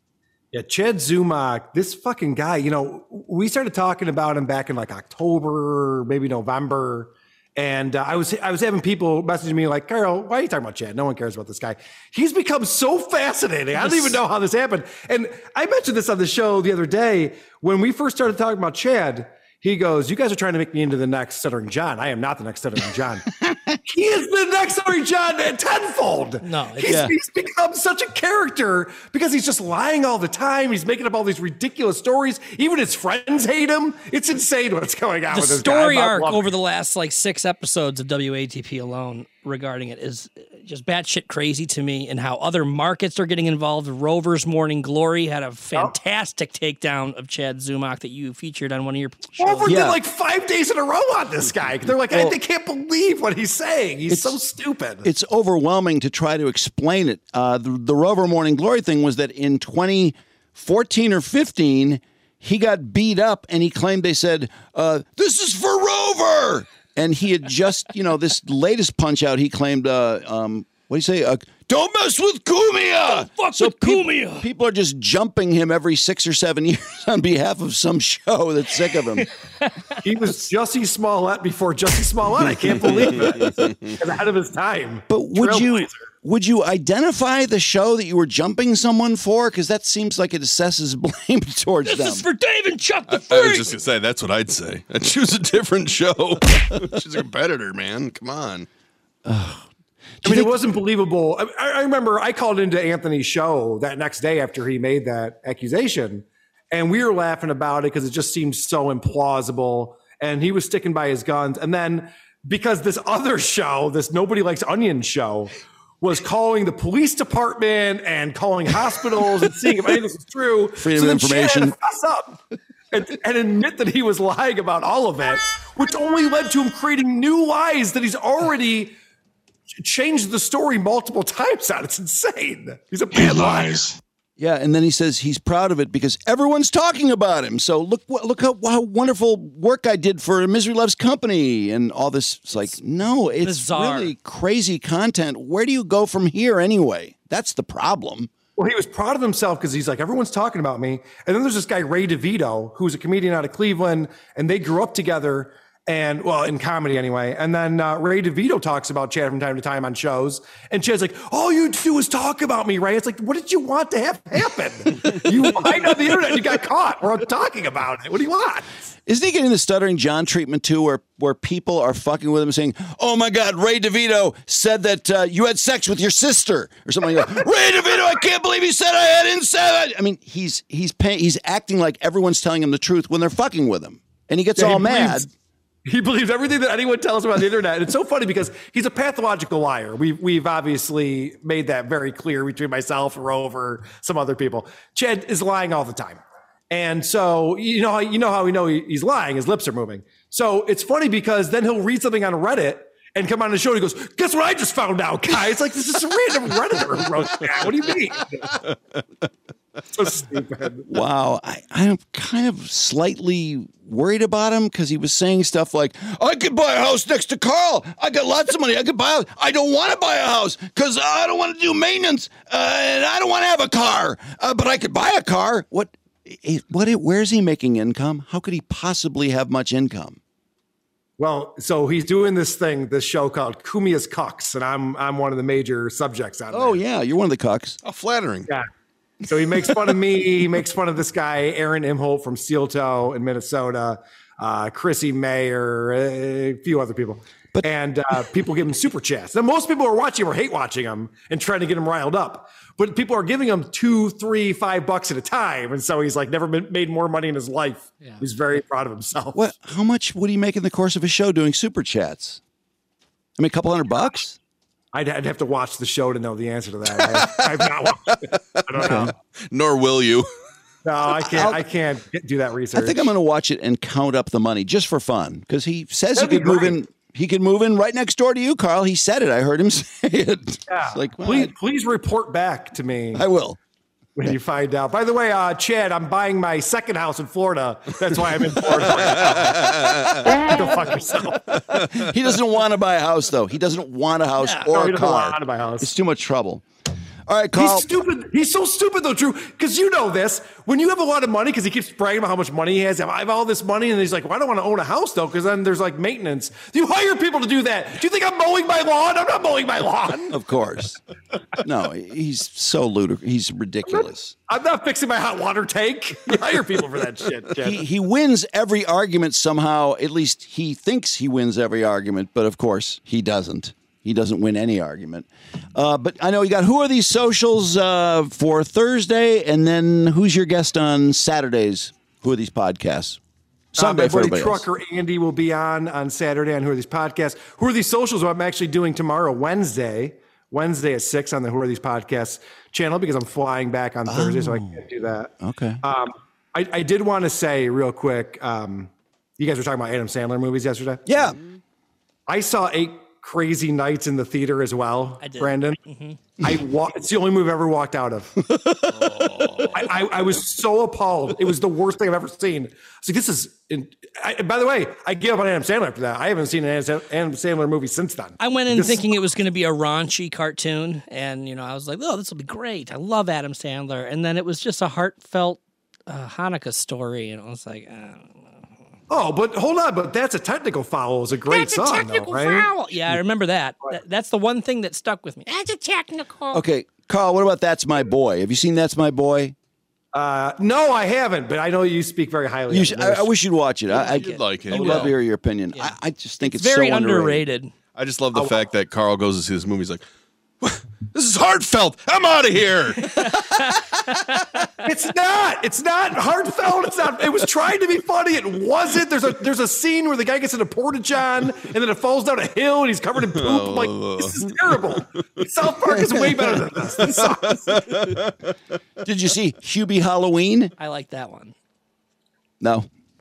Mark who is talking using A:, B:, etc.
A: Yeah, Chad Zumach, this fucking guy, you know, we started talking about him back in like October, maybe November. And uh, I was I was having people messaging me like, Carol, why are you talking about Chad? No one cares about this guy. He's become so fascinating. I don't even know how this happened. And I mentioned this on the show the other day when we first started talking about Chad. He goes, "You guys are trying to make me into the next Stuttering John. I am not the next Stuttering John. he is the next Stuttering John tenfold.
B: No,
A: He's, he's become such a character because he's just lying all the time. He's making up all these ridiculous stories. Even his friends hate him. It's insane what's going on
B: the
A: with this
B: story
A: guy. I'm- I'm
B: arc
A: loving
B: over the last like six episodes of WATP alone regarding it is just batshit crazy to me, and how other markets are getting involved. Rovers Morning Glory had
A: Oh.
B: a fantastic takedown of Chad Zumach that you featured on one of your
A: it.
B: shows.
A: Over did like five days in a row on this guy. They're like, I,
C: Well-
A: they can't believe what he's saying. He's so stupid.
C: It's overwhelming to try to explain it. Uh, the, the Rover Morning Glory thing was that in 2014 or 15, he got beat up and he claimed they said, uh, This is for Rover. And he had just, you know, this latest punch out, he claimed, uh, um, what do you say? Uh, don't mess with Kumia.
B: fuck
C: with Kumia. People are just jumping him every six or seven years on behalf of some show that's sick of him.
A: he was Jussie Smollett before Jussie Smollett. I can't believe it. He's ahead of his time.
C: But would you Would you identify the show that you were jumping someone for? Because that seems like it assesses blame towards them.
B: for Dave and Chuck the
D: I was just gonna say that's what I'd say. I'd choose a different show. She's a competitor, man. Come on.
A: I mean, it wasn't believable. I- I, I remember I called into Anthony's show that next day after he made that accusation, and we were laughing about it because it just seemed so implausible. And he was sticking by his guns. And then because this other show, this Nobody Likes Onion show, was calling the police department and calling hospitals and seeing if any of this was true.
C: Freedom of
A: then Shannon had to
C: information.
A: fess up and, and admit that he was lying about all of it, which only led to him creating new lies that he's already changed the story multiple times on. It's insane. He's a bad lies.
C: Yeah, and then he says he's proud of it because everyone's talking about him. So look, wh- look how, how wonderful work I did for Misery Loves Company and all this. It's like, no, it's
B: bizarre.
C: really crazy content. Where do you go from here anyway? That's the problem.
A: Well, he was proud of himself because he's like, everyone's talking about me. And then there's this guy, Ray DeVito, who's a comedian out of Cleveland, and they grew up together and, well, in comedy anyway. And then uh, Ray DeVito talks about Chad from time to time on shows. And Chad's like, all you do is talk about me, Ray. It's like, what did you want to have happen? you lied on the internet. You got caught. We're all talking about it. What do you want?
C: Isn't he getting the stuttering John treatment too, where where people are fucking with him, saying, "Oh my God, Ray DeVito said that uh, you had sex with your sister," or something like that. Ray DeVito, I can't believe he said I had inside. I mean, he's he's paying, he's acting like everyone's telling him the truth when they're fucking with him, and he gets
A: Yeah, he
C: all mad.
A: believes- he believes everything that anyone tells him on the internet. And it's so funny because he's a pathological liar. We, we've obviously made that very clear between myself, Rover, some other people. Chad is lying all the time. And so, you know, how- you know how we know he- he's lying. His lips are moving. So it's funny because then he'll read something on Reddit and come on the show and he goes, guess what I just found out, guys? Like, this is a random Redditor who wrote that. What do you mean? so stupid.
C: Wow, I, I'm kind of slightly worried about him because he was saying stuff like, "I could buy a house next to Carl. I got lots of money. I could buy. A house. I don't want to buy a house because I don't want to do maintenance, uh, and I don't want to have a car. Uh, but I could buy a car. What? It, what? It, where's he making income? How could he possibly have much income?
A: Well, so he's doing this thing, this show called Kumia's Cucks, and I'm I'm one of the major subjects on
C: Oh yeah, you're one of the cucks. Oh, flattering.
A: Yeah. So he makes fun of me. He makes fun of this guy, Aaron Imholt from Steel Toe in Minnesota, uh, Chrissy Mayer, a few other people. and uh, people give him super chats. Now, most people are watching him or hate watching him and trying to get him riled up. But people are giving him two, three, five bucks at a time. And so he's like never been, made more money in his life. He's very proud of himself.
C: What? How much would he make in the course of a show doing super chats? I mean, a couple hundred bucks.
A: I'd, I'd have to watch the show to know the answer to that. I, I've not watched it. I don't know.
D: Nor will you.
A: No, I can't. I can't get- do that research.
C: I think I'm going to watch it and count up the money just for fun because he says
A: That'd
C: he
A: be
C: could move
A: great.
C: in. He could move in right next door to you, Carl. He said it. I heard him say it.
A: Yeah.
C: It's like, well,
A: please, please report back to me.
C: I will.
A: when you find out. By the way, uh, Chad, I'm buying my second house in Florida. That's why I'm in Florida. right now. Go fuck yourself.
C: he doesn't want to buy a house, though. He doesn't want a house
A: No,
C: or
A: he
C: a
A: doesn't
C: car.
A: want to buy a house.
C: It's too much trouble. All right, Carl.
A: He's stupid. He's so stupid though, Drew. Because you know this. When you have a lot of money, because he keeps bragging about how much money he has. I have all this money, and he's like, "Well, I don't want to own a house though, because then there's like maintenance. You hire people to do that. Do you think I'm mowing my lawn? I'm not mowing my lawn.
C: Of course. no, he's so ludicrous. He's ridiculous.
A: I'm not fixing my hot water tank. You hire people for that shit. Chad.
C: He, he wins every argument somehow. At least he thinks he wins every argument, but of course he doesn't. He doesn't win any argument. Uh, but I know you got who are these socials uh, for Thursday, and then who's your guest on Saturdays? Who are these podcasts? Sunday
A: uh,
C: for
A: my buddy
C: everybody. else.
A: Trucker Andy will be on on Saturday on Who Are These Podcasts. Who Are These Socials? What I'm actually doing tomorrow, Wednesday, Wednesday at six on the Who Are These Podcasts channel because I'm flying back on Thursday, so I can't do that.
C: Okay.
A: Um, I, I did want to say real quick. Um, you guys were talking about Adam Sandler movies yesterday.
C: Yeah,
A: Mm-hmm. I saw Eight Crazy Nights in the theater as well.
B: I did.
A: Brandon. I wa- it's the only movie I've ever walked out of. I, I, I was so appalled. It was the worst thing I've ever seen. I was like, this is. In- I, by the way, I gave up on Adam Sandler after that. I haven't seen an Adam Sand- Adam Sandler movie since then.
B: I went in
A: This-
B: thinking it was going to be a raunchy cartoon, and you know, I was like, "Oh, this will be great! I love Adam Sandler." And then it was just a heartfelt uh, Hanukkah story, and I was like, I don't know.
A: Oh, but hold on, but that's a technical foul. Is a great
B: That's a
A: song,
B: technical
A: though, right?
B: foul. Yeah, I remember that. That- That's the one thing that stuck with me. That's a technical.
C: Okay, Carl, what about That's My Boy? Have you seen That's My Boy?
A: Uh, no, I haven't, but I know you speak very highly.
C: You
A: of
C: should,
A: it.
C: I, I wish you'd watch it. I, I,
D: You'd like it.
C: I
D: You
C: would love
D: will.
C: to hear your opinion. I, I just think it's, so
D: I just love the fact that Carl goes to see this movie. He's like, "This is heartfelt. I'm out of here."
A: It's not. It's not heartfelt. It's not. It was trying to be funny. It wasn't. There's a there's a scene where the guy gets in a porta john and then it falls down a hill and he's covered in poop. I'm
C: Oh.
A: like, this is terrible. South Park is way better than this. This sucks.
C: Did you see Hubie Halloween?
B: I like that one.
C: No.